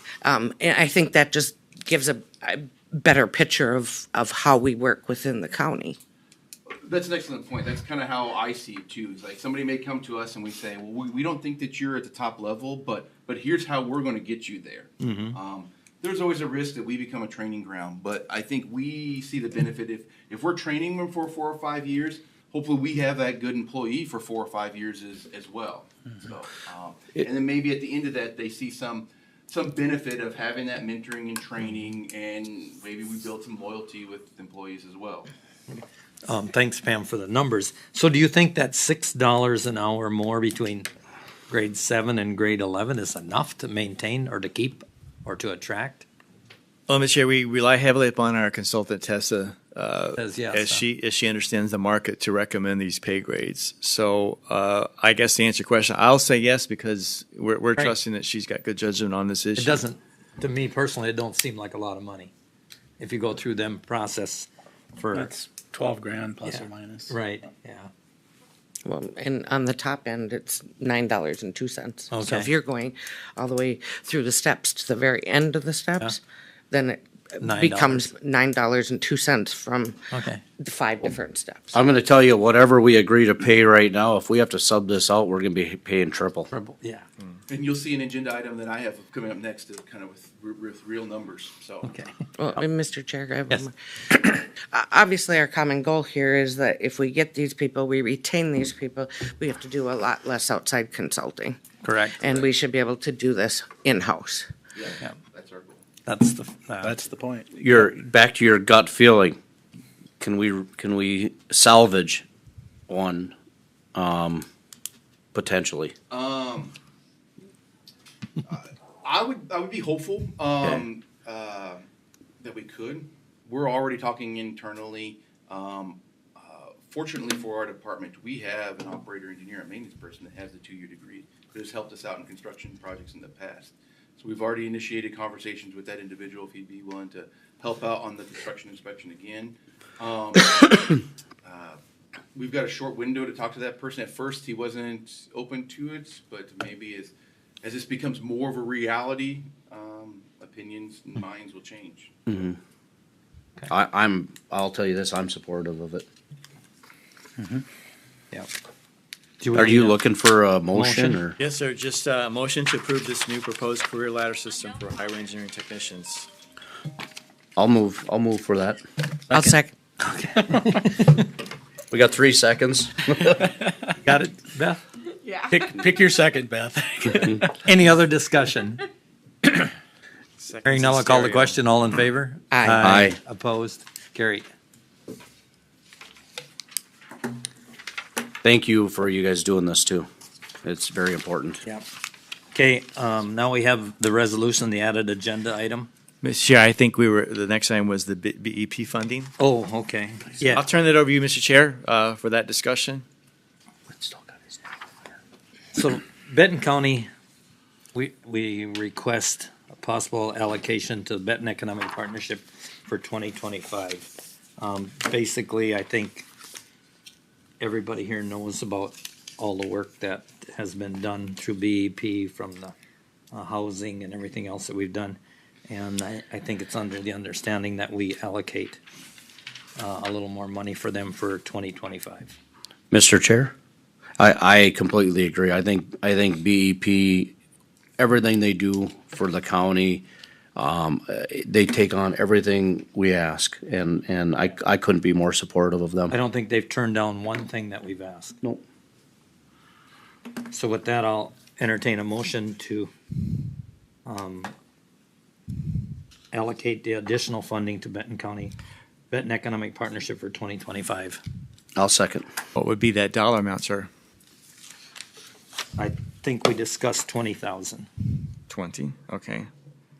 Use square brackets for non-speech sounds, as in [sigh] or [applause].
Um, and I think that just gives a, a better picture of, of how we work within the county. That's an excellent point. That's kind of how I see it too. It's like somebody may come to us and we say, "Well, we, we don't think that you're at the top level, but but here's how we're going to get you there." Um, there's always a risk that we become a training ground, but I think we see the benefit if if we're training them for four or five years. Hopefully, we have that good employee for four or five years as as well. So, um, and then maybe at the end of that, they see some some benefit of having that mentoring and training, and maybe we build some loyalty with employees as well. Um, thanks, Pam, for the numbers. So do you think that six dollars an hour more between grade seven and grade eleven is enough to maintain or to keep or to attract? Well, Mr. Chair, we rely heavily upon our consultant Tessa, uh, Says yes, as huh? she as she understands the market to recommend these pay grades. So, uh, I guess to answer your question, I'll say yes because we're, we're Right. trusting that she's got good judgment on this issue. It doesn't, to me personally, it don't seem like a lot of money. If you go through them process for, That's twelve grand plus Yeah. or minus. right, yeah. Well, and on the top end, it's nine dollars and two cents. So if Okay. you're going all the way through the steps to the very end of the steps, then it Nine becomes nine dollars and two cents from Okay. the five different steps. uh, I'm gonna tell you, whatever we agree to pay right now, if we have to sub this out, we're gonna be paying triple. Purple, Yeah, Mm. And you'll see an agenda item that I have coming up next, to kind of with, with real numbers, so. okay. Well, and Mr. Chair, I have one Yes. more. [clears throat] O- Obviously, our common goal here is that if we get these people, we retain these people, we have to do a lot less outside consulting. Correct. And we should be able to do this in-house. Yeah, that's our goal. That's the, uh, That's the point. Your, back to your gut feeling, can we, can we salvage one, um, potentially? I would, I would be hopeful, um, uh, that we could. We're already talking internally. Um, uh, fortunately for our department, we have an operator, engineer, and maintenance person that has a two-year degree that has helped us out in construction projects in the past. So we've already initiated conversations with that individual if he'd be willing to help out on the construction inspection again. Um, [coughs] uh, we've got a short window to talk to that person. At first, he wasn't open to it, but maybe as as this becomes more of a reality, um, opinions and minds will change. I, I'm, I'll tell you this, I'm supportive of it. yeah. Are you looking for a motion Motion. or? Yes, sir. Just uh, a motion to approve this new proposed career ladder system for highway engineering technicians. I'll move, I'll move for that. I'll second. We got three seconds. Got it, Beth? Pick, pick your second, Beth. Any other discussion? Hearing none, I'll call the Stereo. question. All in favor? Aye. Aye. Opposed? Carried. Thank you for you guys doing this too. It's very important. Yep. Okay, um, now we have the resolution, the added agenda item. Mr. Chair, I think we were the next item was the B- BEP funding. Oh, okay. I'll Yeah, turn that over to you, Mr. Chair, uh, for that discussion. so Benton County, we, we request a possible allocation to Benton Economic Partnership for twenty twenty-five. Um, basically, I think everybody here knows about all the work that has been done through BEP from the uh, housing and everything else that we've done. And I, I think it's under the understanding that we allocate uh, a little more money for them for twenty twenty-five. Mr. Chair, I, I completely agree. I think, I think BEP, everything they do for the county, um, eh, they take on everything we ask and, and I, I couldn't be more supportive of I them. don't think they've turned down one thing that we've asked. Nope. So with that, I'll entertain a motion to um, allocate the additional funding to Benton County, Benton Economic Partnership for 2025. I'll second. What would be that dollar amount, sir? I think we discussed 20,000. 20, okay.